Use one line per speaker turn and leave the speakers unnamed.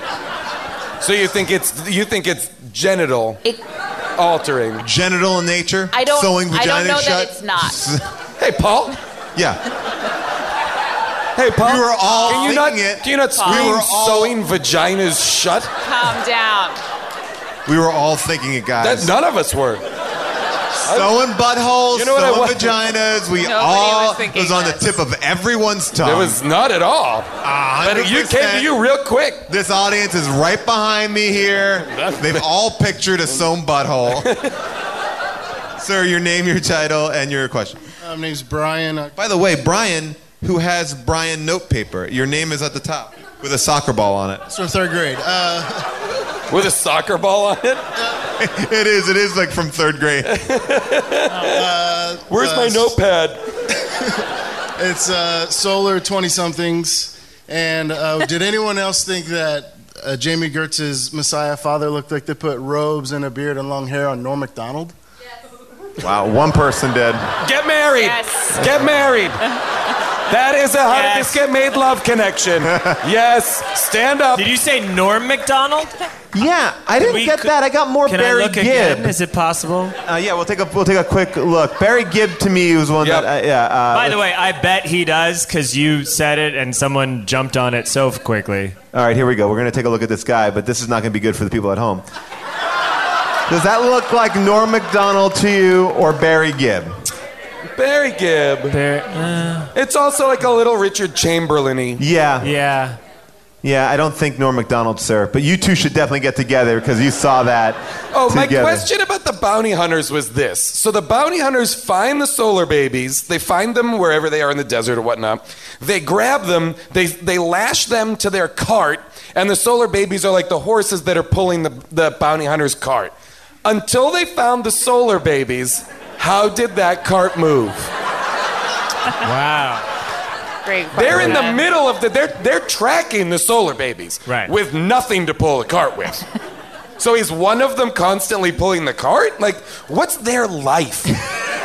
So you think it's you think it's genital altering?
Genital in nature?
I don't. I don't know that it's not.
hey, Paul.
Yeah.
Hey, Paul.
We were all
can you not,
thinking it.
Can you not
Paul.
scream
We were all-
sewing vaginas shut?
Calm down.
We were all thinking it, guys.
That, none of us were.
Sewing buttholes,
You know what I
sewing
wa-
vaginas. We
Nobody
all
was thinking
it was on
this.
the tip of everyone's tongue.
It was not at all.
Uh,
But you came to you real quick.
This audience is right behind me here. They've all pictured a sewn butthole. Sir, your name, your title, and your question.
Uh, my name's Brian. Uh,
By the way, Brian, who has Brian notepaper, your name is at the top with a soccer ball on it.
it's from third grade. Uh,
With a soccer ball on it?
it is. It is like from third grade.
uh,
Where's
uh,
my notepad?
It's uh, Solar 20 somethings. And uh, did anyone else think that uh, Jamie Gertz's Messiah father looked like they put robes and a beard and long hair on Norm MacDonald?
Wow, one person did.
Get married.
Yes.
Get married. That is a how did this get made love connection. yes. Stand up. Did
you say Norm McDonald?
Yeah, I
Did
didn't
we
get
co-
that. I got more
Can
Barry
I look
Gibb.
again? Is it possible?
Uh, yeah, we'll take a we'll take a quick look. Barry Gibb to me was one that uh, yeah. Uh,
By the way, I bet he does because you said it and someone jumped on it so quickly.
all right, here we go. We're gonna take a look at this guy, but this is not gonna be good for the people at home. Does that look like Norm Macdonald to you or Barry Gibb?
Barry Gibb.
uh.
it's also like a little Richard Chamberlain
Yeah.
Yeah.
Yeah, I don't think Norm Macdonald, sir. But you two should definitely get together because you saw that.
Oh, my
together.
question about the bounty hunters was this. So the bounty hunters find the solar babies. They find them wherever they are in the desert or whatnot. They grab them. They they lash them to their cart, and the solar babies are like the horses that are pulling the, the bounty hunters' cart. Until they found the solar babies, how did that cart move?
Wow.
Great.
They're in the
question.
middle of the. They're they're tracking the solar babies right. with nothing to pull a cart with. so is one of them constantly pulling the cart? Like, what's their life?